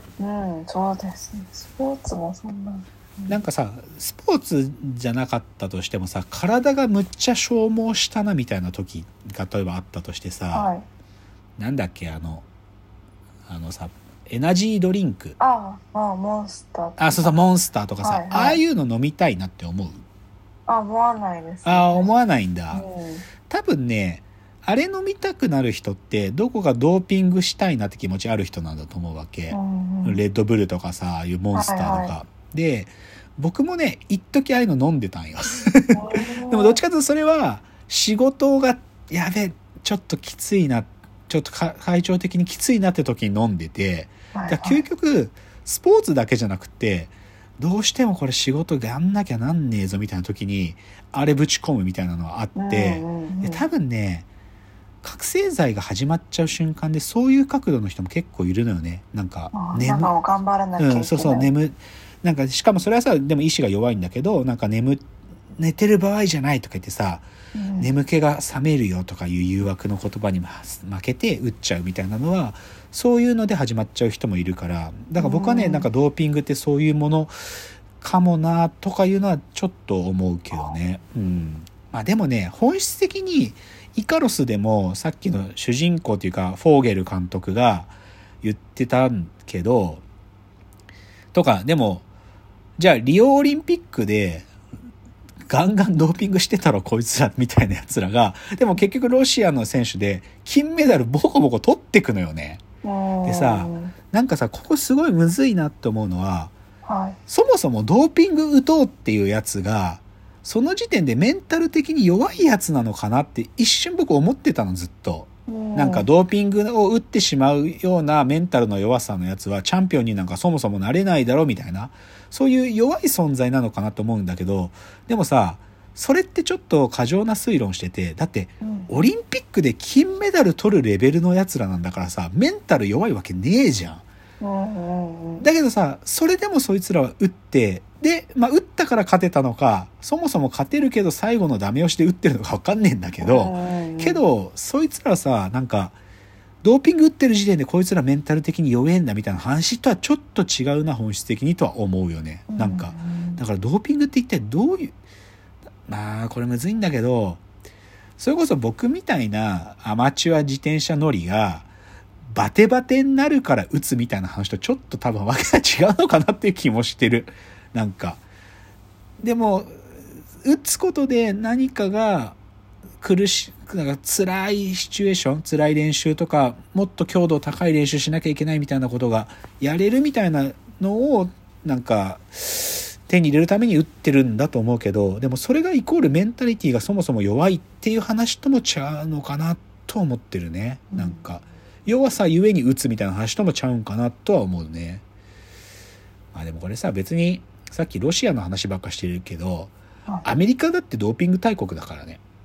うん、そうですね。スポーツもそんな。なんかさスポーツじゃなかったとしてもさ体がむっちゃ消耗したなみたいな時が例えばあったとしてさ、はい。なんだっけあのあのさエナジードリンクああ、ああ、モンスター。あそうそうモンスターとかさ、はいはいああいうの飲みたいなって思う？あ、思わないです、ね。ああ思わないんだ、うん。多分ねあれ飲みたくなる人ってどこかドーピングしたいなって気持ちある人なんだと思うわけ、レッドブルとかさいうモンスターとか、はいはで僕もね一時ああいうの飲んでたんよ。でもどっちかというとそれは仕事がやべえちょっときついなちょっとか体調的にきついなって時に飲んでてはいだから究極スポーツだけじゃなくてどうしてもこれ仕事やんなきゃなんねえぞみたいな時にあれぶち込むみたいなのがあって、うんうんうん。で多分ね覚醒剤が始まっちゃう瞬間でそういう角度の人も結構いるのよね。なんか眠なんか頑張らなきゃいけない。うん、そうそう。眠なんかしかもそれはさでも意志が弱いんだけどなんか眠寝てる場合じゃないとか言ってさ、うん。眠気が覚めるよとかいう誘惑の言葉に負けて打っちゃうみたいなのはそういうので始まっちゃう人もいるからだから僕はね、うん。なんかドーピングってそういうものかもなとかいうのはちょっと思うけどね。うんまあ、でもね本質的にイカロスでもさっきの主人公というかフォーゲル監督が言ってたんけどとかでもじゃあリオオリンピックでガンガンドーピングしてたろこいつらみたいなやつらがでも結局ロシアの選手で金メダルボコボコ取ってくのよねでさうんなんかさここすごいむずいなって思うのははい。そもそもドーピング打とうっていうやつがその時点でメンタル的に弱いやつなのかなって一瞬僕思ってたのずっと。なんかドーピングを打ってしまうようなメンタルの弱さのやつはチャンピオンになんかそもそもなれないだろみたいな。そういう弱い存在なのかなと思うんだけどでもさそれってちょっと過剰な推論しててだってうん。オリンピックで金メダル取るレベルのやつらなんだからさメンタル弱いわけねえじゃん。だけどさそれでもそいつらは打ってで、まあ、打ったから勝てたのかそもそも勝てるけど最後のダメ押しで打ってるのか分かんねえんだけど、けどそいつらさなんかドーピング打ってる時点でこいつらメンタル的に弱えんだみたいな話とはちょっと違うな本質的にとは思うよね。なんかだからドーピングって一体どういうまあこれむずいんだけどそれこそ僕みたいなアマチュア自転車乗りがバテバテになるから打つみたいな話とちょっと多分わけが違うのかなっていう気もしてる。なんか。でも打つことで何かが苦しなんか辛いシチュエーション辛い練習とかもっと強度高い練習しなきゃいけないみたいなことがやれるみたいなのをなんか手に入れるために打ってるんだと思うけどでもそれがイコールメンタリティーがそもそも弱いっていう話とも違うのかなと思ってるね。なんか。弱さゆえに打つみたいな話ともちゃうんかなとは思うね。まあでもこれさ別にさっきロシアの話ばっかしてるけどアメリカだってドーピング大国だからね。